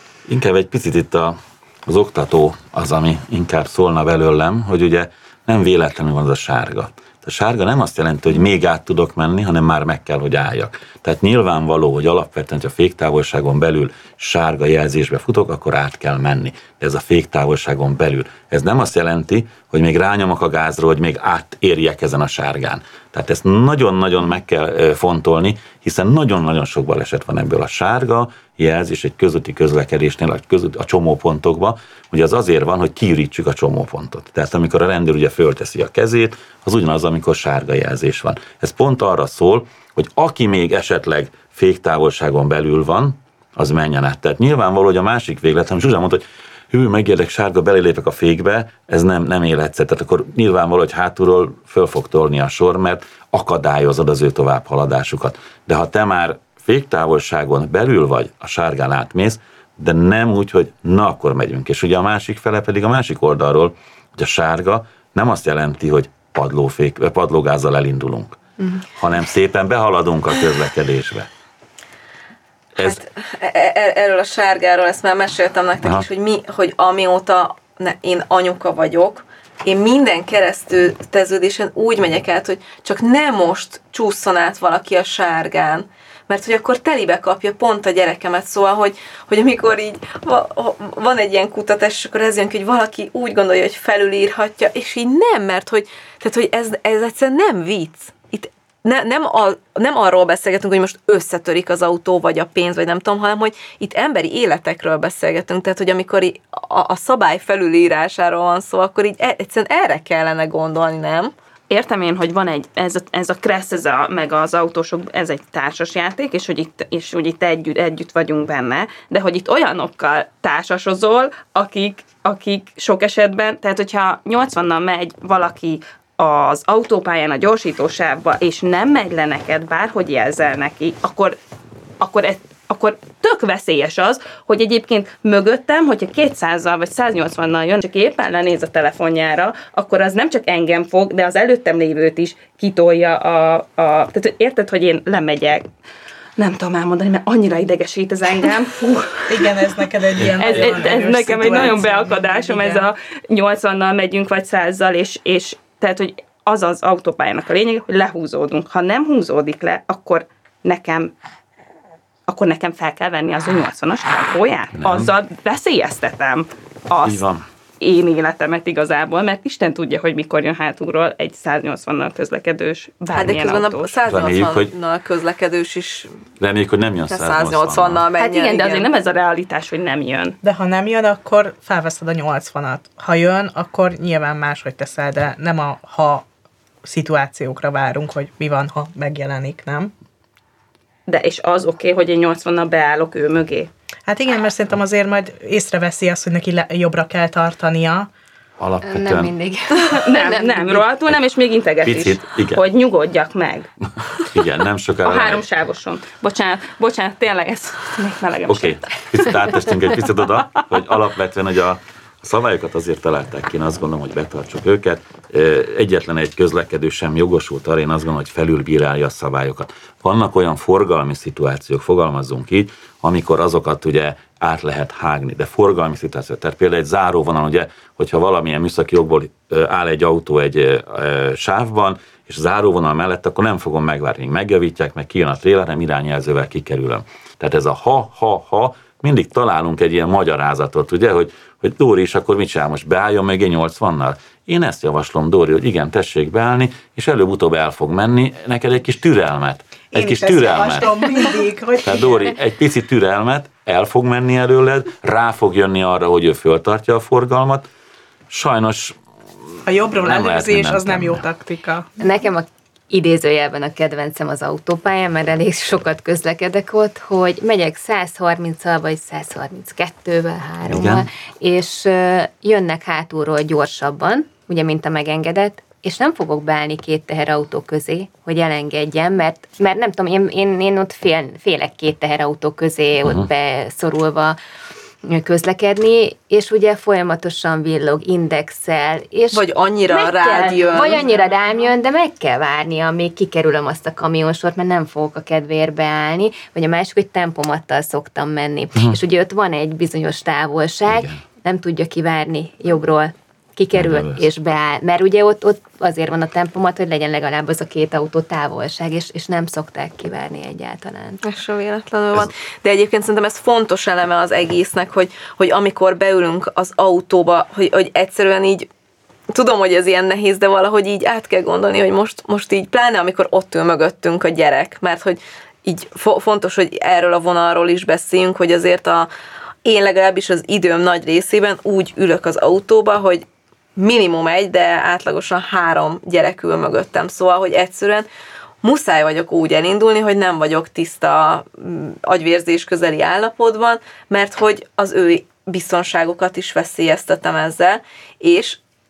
Inkább egy picit itt a, az oktató az, ami inkább szólna belőlem, hogy ugye nem véletlenül van az a sárga. A sárga nem azt jelenti, hogy még át tudok menni, hanem már meg kell, hogy álljak. Tehát nyilvánvaló, hogy alapvetően, ha féktávolságon belül sárga jelzésbe futok, akkor át kell menni. De ez a féktávolságon belül. Ez nem azt jelenti, hogy még rányomok a gázról, hogy még átérjek ezen a sárgán. Tehát ezt nagyon-nagyon meg kell fontolni, hiszen nagyon-nagyon sok baleset van ebből a sárga jelzés egy közötti közlekedésnél, a, között, a csomópontokba, ugye az azért van, hogy kiürítsük a csomópontot. Tehát amikor a rendőr ugye fölteszi a kezét, az ugyanaz, amikor sárga jelzés van. Ez pont arra szól, hogy aki még esetleg féktávolságon belül van, az menjen át. Tehát nyilvánvaló, hogy a másik véglet, hanem Zsuzsa mondta, hogy hű, megérdek sárga, belélépek a fékbe, ez nem, nem életszer. Tehát akkor nyilvánvaló, hogy hátulról föl fog tolni a sor, mert akadályozod az ő továbbhaladásukat. De ha te már féktávolságon belül vagy, a sárgán átmész, de nem úgy, hogy na akkor megyünk. És ugye a másik fele pedig a másik oldalról, hogy a sárga nem azt jelenti, hogy padlófék, padlógázzal elindulunk, uh-huh. hanem szépen behaladunk a közlekedésbe. Ez... Hát, e, e, erről a sárgáról ezt már meséltem nektek Aha. is, hogy, mi, hogy amióta ne, én anyuka vagyok, én minden keresztül teződésen úgy megyek át, hogy csak nem most csúszson át valaki a sárgán, mert hogy akkor telibe kapja pont a gyerekemet, szóval, hogy, hogy amikor így van egy ilyen kutatás, és akkor ez jön ki, hogy valaki úgy gondolja, hogy felülírhatja, és így nem, mert hogy, tehát, hogy ez, ez egyszerűen nem vicc. Ne, nem, a, nem arról beszélgetünk, hogy most összetörik az autó, vagy a pénz, vagy nem tudom, hanem hogy itt emberi életekről beszélgetünk, tehát hogy amikor a, a szabály felülírásáról van szó, akkor így e, egyszerűen erre kellene gondolni, nem? értem én, hogy van egy, ez a, ez a Kressz, ez a, meg az autósok, ez egy társas játék, és hogy itt, és hogy itt együtt, együtt vagyunk benne, de hogy itt olyanokkal társasozol, akik, akik sok esetben, tehát hogyha 80-nal megy valaki az autópályán a gyorsítósávba, és nem megy le neked, bárhogy jelzel neki, akkor, akkor ez, akkor tök veszélyes az, hogy egyébként mögöttem, hogyha 200-zal vagy 180-nal jön, csak éppen lenéz a telefonjára, akkor az nem csak engem fog, de az előttem lévőt is kitolja a... a tehát érted, hogy én lemegyek, nem tudom elmondani, mert annyira idegesít ez engem. Fú. Igen, ez neked egy ilyen Ez, ez, ez nekem egy nagyon beakadásom, igen. ez a 80-nal megyünk, vagy 100-zal, és, és tehát, hogy az az autópályának a lényeg, hogy lehúzódunk. Ha nem húzódik le, akkor nekem akkor nekem fel kell venni az 80-as autóját. Azzal veszélyeztetem azt. Így van én életemet igazából, mert Isten tudja, hogy mikor jön hátulról egy 180-nal közlekedős bármilyen hát de autós. a 180-nal közlekedős is Reméljük, hogy nem jön 180-nal menjen, Hát igen, igen, de azért nem ez a realitás, hogy nem jön. De ha nem jön, akkor felveszed a 80-at. Ha jön, akkor nyilván máshogy teszel, de nem a ha szituációkra várunk, hogy mi van, ha megjelenik, nem? De és az oké, okay, hogy én 80-nal beállok ő mögé. Hát igen, mert szerintem azért majd észreveszi azt, hogy neki le, jobbra kell tartania. Alapvetően. Nem mindig. nem, nem, nem rohadtul nem, és még integet Picit, is, igen. hogy nyugodjak meg. igen, nem sokára. A három sávoson. Bocsánat, bocsánat, tényleg ez még melegem Oké, okay. picit átestünk egy picit oda, hogy alapvetően, hogy a szabályokat azért találták ki, én azt gondolom, hogy betartsuk őket. Egyetlen egy közlekedő sem jogosult arra, én azt gondolom, hogy felülbírálja a szabályokat. Vannak olyan forgalmi szituációk, fogalmazzunk így, amikor azokat ugye át lehet hágni, de forgalmi szituáció. Tehát például egy záróvonal, ugye, hogyha valamilyen műszaki jogból áll egy autó egy sávban, és záróvonal mellett, akkor nem fogom megvárni, megjavítják, meg kijön a tréler, hanem irányjelzővel kikerülöm. Tehát ez a ha, ha, ha, mindig találunk egy ilyen magyarázatot, ugye, hogy, hogy Dóri is akkor mit csinál, most beálljon egy 80-nal? Én ezt javaslom, Dóri, hogy igen, tessék beállni, és előbb-utóbb el fog menni, neked egy kis türelmet. Egy Én kis is ezt türelmet. mindig, hogy Tehát Dóri, egy pici türelmet, el fog menni előled, rá fog jönni arra, hogy ő föltartja a forgalmat. Sajnos a jobbról Nem előzés az nem jó taktika. Nekem a idézőjelben a kedvencem az autópályán, mert elég sokat közlekedek ott, hogy megyek 130-al vagy 132-vel, 3 Igen. és jönnek hátulról gyorsabban, ugye, mint a megengedett, és nem fogok beállni két teherautó közé, hogy elengedjem, mert, mert nem tudom, én, én, én ott fél, félek két teherautó közé, uh-huh. ott beszorulva közlekedni, és ugye folyamatosan villog, indexel, és Vagy annyira rád kell, jön. Vagy annyira rám jön, de meg kell várni, amíg kikerülöm azt a kamionsort, mert nem fogok a kedvéért beállni, vagy a másik, hogy tempomattal szoktam menni. Uh-huh. És ugye ott van egy bizonyos távolság, Igen. nem tudja kivárni jobbról, kikerül Megelőz. és beáll. Mert ugye ott, ott azért van a tempomat, hogy legyen legalább az a két autó távolság, és, és nem szokták kivárni egyáltalán. Ez sem véletlenül van. De egyébként szerintem ez fontos eleme az egésznek, hogy, hogy amikor beülünk az autóba, hogy, hogy egyszerűen így Tudom, hogy ez ilyen nehéz, de valahogy így át kell gondolni, hogy most, most így, pláne amikor ott ül mögöttünk a gyerek, mert hogy így fo- fontos, hogy erről a vonalról is beszéljünk, hogy azért a, én legalábbis az időm nagy részében úgy ülök az autóba, hogy minimum egy, de átlagosan három gyerek mögöttem. Szóval, hogy egyszerűen muszáj vagyok úgy elindulni, hogy nem vagyok tiszta mm, agyvérzés közeli állapotban, mert hogy az ő biztonságokat is veszélyeztetem ezzel, és